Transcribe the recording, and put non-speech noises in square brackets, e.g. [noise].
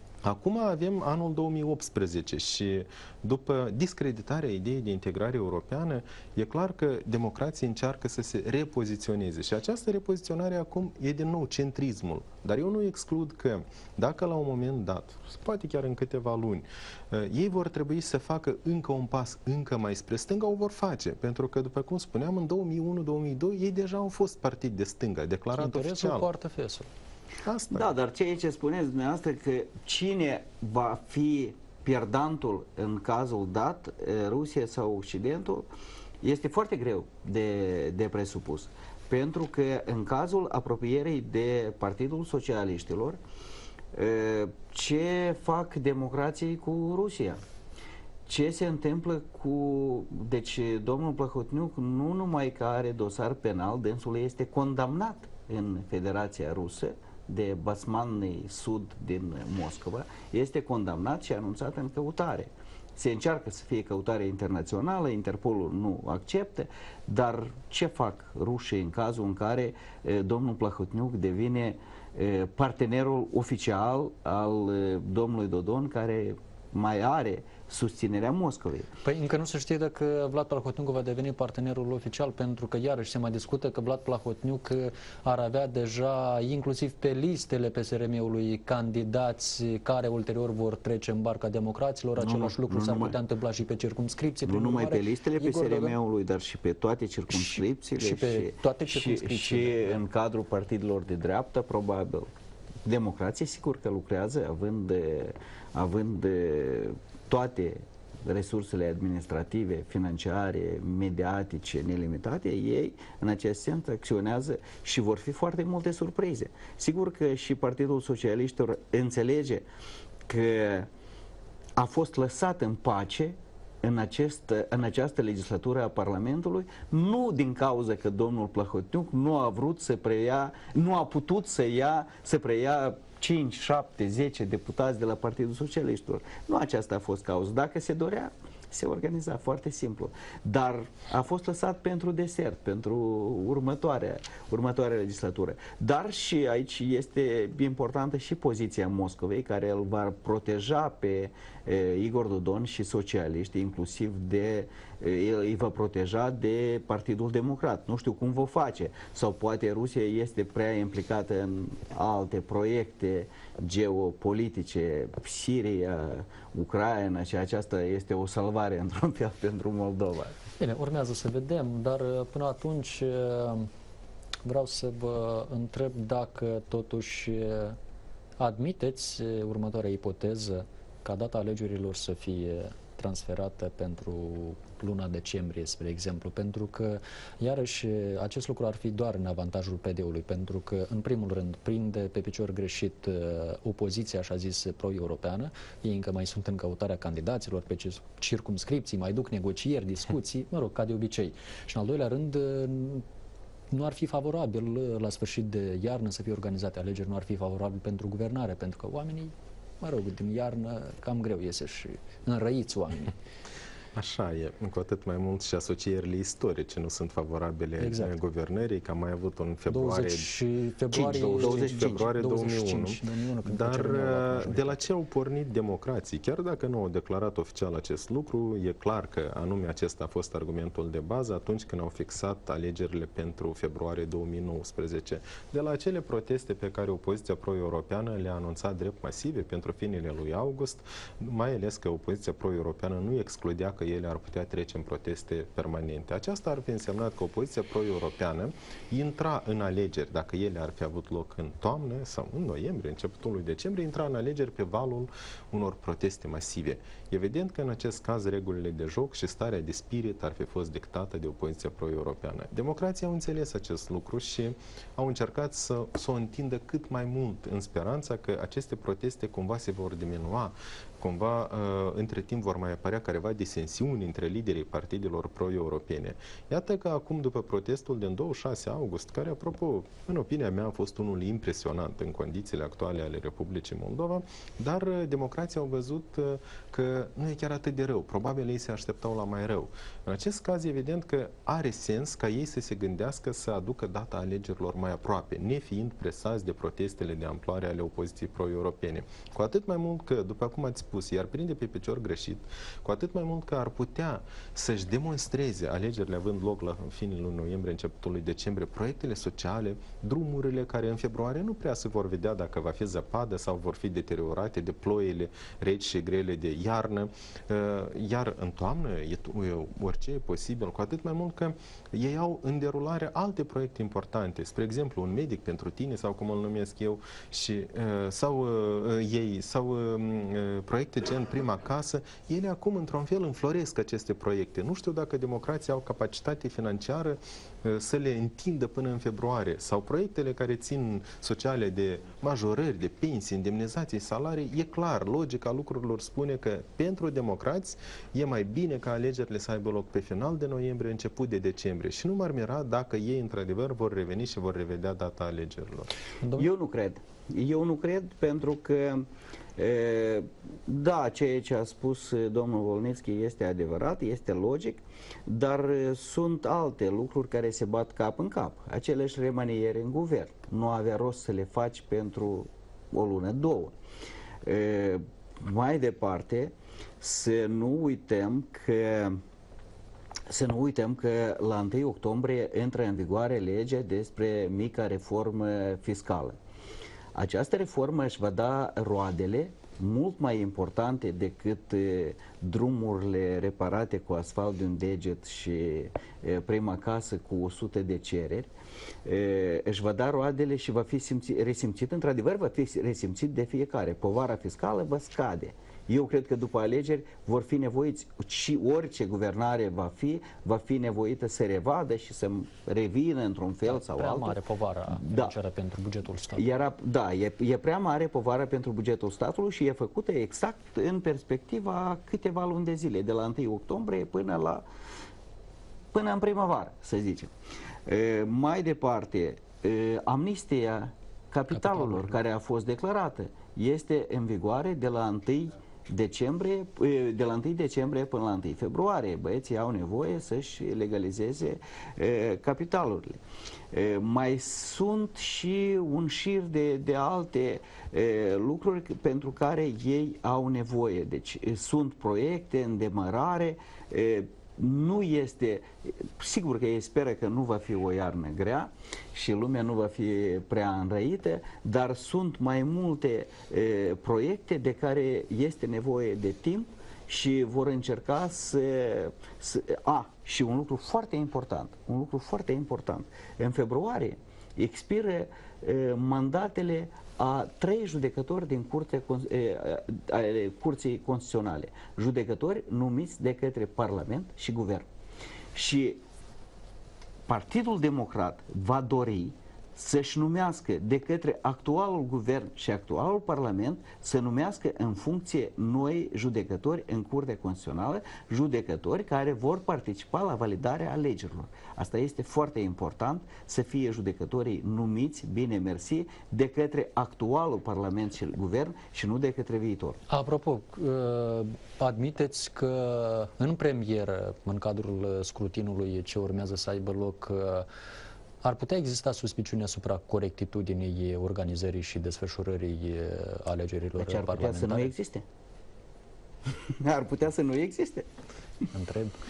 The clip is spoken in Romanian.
Acum avem anul 2018 și după discreditarea ideii de integrare europeană, e clar că democrația încearcă să se repoziționeze și această repoziționare acum e din nou centrismul. Dar eu nu exclud că dacă la un moment dat, poate chiar în câteva luni, eh, ei vor trebui să facă încă un pas încă mai spre stânga, o vor face. Pentru că, după cum spuneam, în 2001-2002 ei deja au fost partid de stânga, declarat Interesul oficial. poartă fesul. Asta da, dar ceea ce spuneți dumneavoastră că cine va fi pierdantul în cazul dat, Rusia sau Occidentul, este foarte greu de, de presupus. Pentru că în cazul apropierii de Partidul Socialiștilor, ce fac democrații cu Rusia? Ce se întâmplă cu... Deci domnul Plahotniuc nu numai că are dosar penal, dânsul este condamnat în Federația Rusă, de Basmanei Sud din Moscova este condamnat și anunțat în căutare. Se încearcă să fie căutare internațională, Interpolul nu acceptă, dar ce fac rușii în cazul în care e, domnul Plahotniuc devine e, partenerul oficial al e, domnului Dodon care mai are susținerea Moscovei. Păi încă nu se știe dacă Vlad Plahotniuc va deveni partenerul oficial, pentru că iarăși se mai discută că Vlad Plahotniuc ar avea deja, inclusiv pe listele PSRM-ului, candidați care ulterior vor trece în barca democraților. Același nu, lucru s-ar putea întâmpla și pe circumscripții. Nu numai pe listele PSRM-ului, dar și pe toate circumscripțiile și, și, pe toate circumscripțiile. Și, și în cadrul partidelor de dreapta, probabil. Democrația, sigur că lucrează, având, având toate resursele administrative, financiare, mediatice, nelimitate, ei în acest sens acționează și vor fi foarte multe surprize. Sigur că și Partidul Socialiștilor înțelege că a fost lăsat în pace în, acest, în această legislatură a Parlamentului, nu din cauza că domnul Plahotniuc nu a vrut să preia, nu a putut să ia, să preia 5, 7, 10 deputați de la Partidul Socialiștilor. Nu aceasta a fost cauza. Dacă se dorea, se organiza foarte simplu. Dar a fost lăsat pentru desert, pentru următoarea, următoarea legislatură. Dar și aici este importantă și poziția Moscovei, care îl va proteja pe e, Igor Dodon și socialiști, inclusiv de el îi va proteja de Partidul Democrat. Nu știu cum vă face. Sau poate Rusia este prea implicată în alte proiecte geopolitice, Siria, Ucraina și aceasta este o salvare [laughs] într-un fel pentru Moldova. Bine, urmează să vedem, dar uh, până atunci uh, vreau să vă întreb dacă totuși uh, admiteți următoarea ipoteză ca data alegerilor să fie transferată pentru luna decembrie, spre exemplu, pentru că, iarăși, acest lucru ar fi doar în avantajul PD-ului, pentru că, în primul rând, prinde pe picior greșit uh, opoziția, așa zis, pro-europeană, ei încă mai sunt în căutarea candidaților pe circumscripții, mai duc negocieri, discuții, mă rog, ca de obicei. Și, în al doilea rând, uh, nu ar fi favorabil uh, la sfârșit de iarnă să fie organizate alegeri, nu ar fi favorabil pentru guvernare, pentru că oamenii mă rog, din iarnă cam greu iese și înrăiți oamenii. [laughs] Așa e, cu atât mai mult și asocierile istorice nu sunt favorabile exact. guvernării, că am mai avut un februarie, 20 februarie, 5, 25, februarie 2001, 2001 dar uh, de la ce au pornit democrații? Chiar dacă nu au declarat oficial acest lucru, e clar că anume acesta a fost argumentul de bază atunci când au fixat alegerile pentru februarie 2019. De la acele proteste pe care opoziția pro-europeană le-a anunțat drept masive pentru finele lui august, mai ales că opoziția pro-europeană nu excludea că ele ar putea trece în proteste permanente. Aceasta ar fi însemnat că opoziția pro-europeană intra în alegeri, dacă ele ar fi avut loc în toamnă sau în noiembrie, începutul lui decembrie, intra în alegeri pe valul unor proteste masive. Evident că în acest caz regulile de joc și starea de spirit ar fi fost dictată de opoziția pro-europeană. Democrații au înțeles acest lucru și au încercat să, să o întindă cât mai mult în speranța că aceste proteste cumva se vor diminua cumva uh, între timp vor mai apărea careva disensiuni între liderii partidelor pro-europene. Iată că acum, după protestul din 26 august, care, apropo, în opinia mea a fost unul impresionant în condițiile actuale ale Republicii Moldova, dar uh, democrații au văzut uh, că nu e chiar atât de rău. Probabil ei se așteptau la mai rău. În acest caz, evident că are sens ca ei să se gândească să aducă data alegerilor mai aproape, nefiind presați de protestele de amploare ale opoziției pro-europene. Cu atât mai mult că, după cum ați spus, iar prinde pe picior greșit, cu atât mai mult că ar putea să-și demonstreze alegerile având loc la finul lui noiembrie, începutul lui decembrie, proiectele sociale, drumurile care în februarie nu prea se vor vedea dacă va fi zăpadă sau vor fi deteriorate de ploile reci și grele de iarnă, uh, iar în toamnă e orice e posibil, cu atât mai mult că ei au în derulare alte proiecte importante, spre exemplu un medic pentru tine sau cum îl numesc eu și, uh, sau uh, ei sau proiecte gen Prima Casă, ele acum într-un fel înfloresc aceste proiecte. Nu știu dacă democrații au capacitate financiară Uh, să le întindă până în februarie sau proiectele care țin sociale de majorări, de pensii, indemnizații, salarii, e clar, logica lucrurilor spune că pentru democrați e mai bine ca alegerile să aibă loc pe final de noiembrie, început de decembrie și nu m-ar mira dacă ei într-adevăr vor reveni și vor revedea data alegerilor. Eu nu cred. Eu nu cred pentru că da, ceea ce a spus domnul Volnitski este adevărat, este logic, dar sunt alte lucruri care se bat cap în cap. Aceleși remaniere în guvern. Nu avea rost să le faci pentru o lună, două. Mai departe, să nu uităm că să nu uităm că la 1 octombrie intră în vigoare legea despre mica reformă fiscală. Această reformă își va da roadele mult mai importante decât drumurile reparate cu asfalt de un deget și prima casă cu 100 de cereri, își va da roadele și va fi simțit, resimțit, într-adevăr va fi resimțit de fiecare. Povara fiscală va scade. Eu cred că după alegeri vor fi nevoiți și orice guvernare va fi, va fi nevoită să revadă și să revină într-un fel da, sau prea altul. mare povara da. pentru bugetul statului. Era, da, e, e prea mare povara pentru bugetul statului și e făcută exact în perspectiva câteva luni de zile, de la 1 octombrie până la până în primăvară, să zicem. E, mai departe, e, amnistia capitalurilor care a fost declarată este în vigoare de la 1 decembrie, de la 1 decembrie până la 1 februarie. Băieții au nevoie să-și legalizeze capitalurile. Mai sunt și un șir de, de alte lucruri pentru care ei au nevoie. Deci sunt proiecte în demarare, nu este, sigur că ei speră că nu va fi o iarnă grea și lumea nu va fi prea înrăită, dar sunt mai multe e, proiecte de care este nevoie de timp și vor încerca să, să... A, și un lucru foarte important, un lucru foarte important. În februarie expiră e, mandatele a trei judecători din curte, ale Curții Constituționale. Judecători numiți de către Parlament și Guvern. Și Partidul Democrat va dori să-și numească de către actualul guvern și actualul parlament să numească în funcție noi judecători în Curtea Constituțională, judecători care vor participa la validarea alegerilor. Asta este foarte important să fie judecătorii numiți, bine mersi, de către actualul parlament și guvern și nu de către viitor. Apropo, uh, admiteți că în premieră, în cadrul scrutinului ce urmează să aibă loc, uh, ar putea exista suspiciune asupra corectitudinii organizării și desfășurării eh, alegerilor deci ar putea parlamentare? să nu existe. [laughs] ar putea să nu existe. Întreb.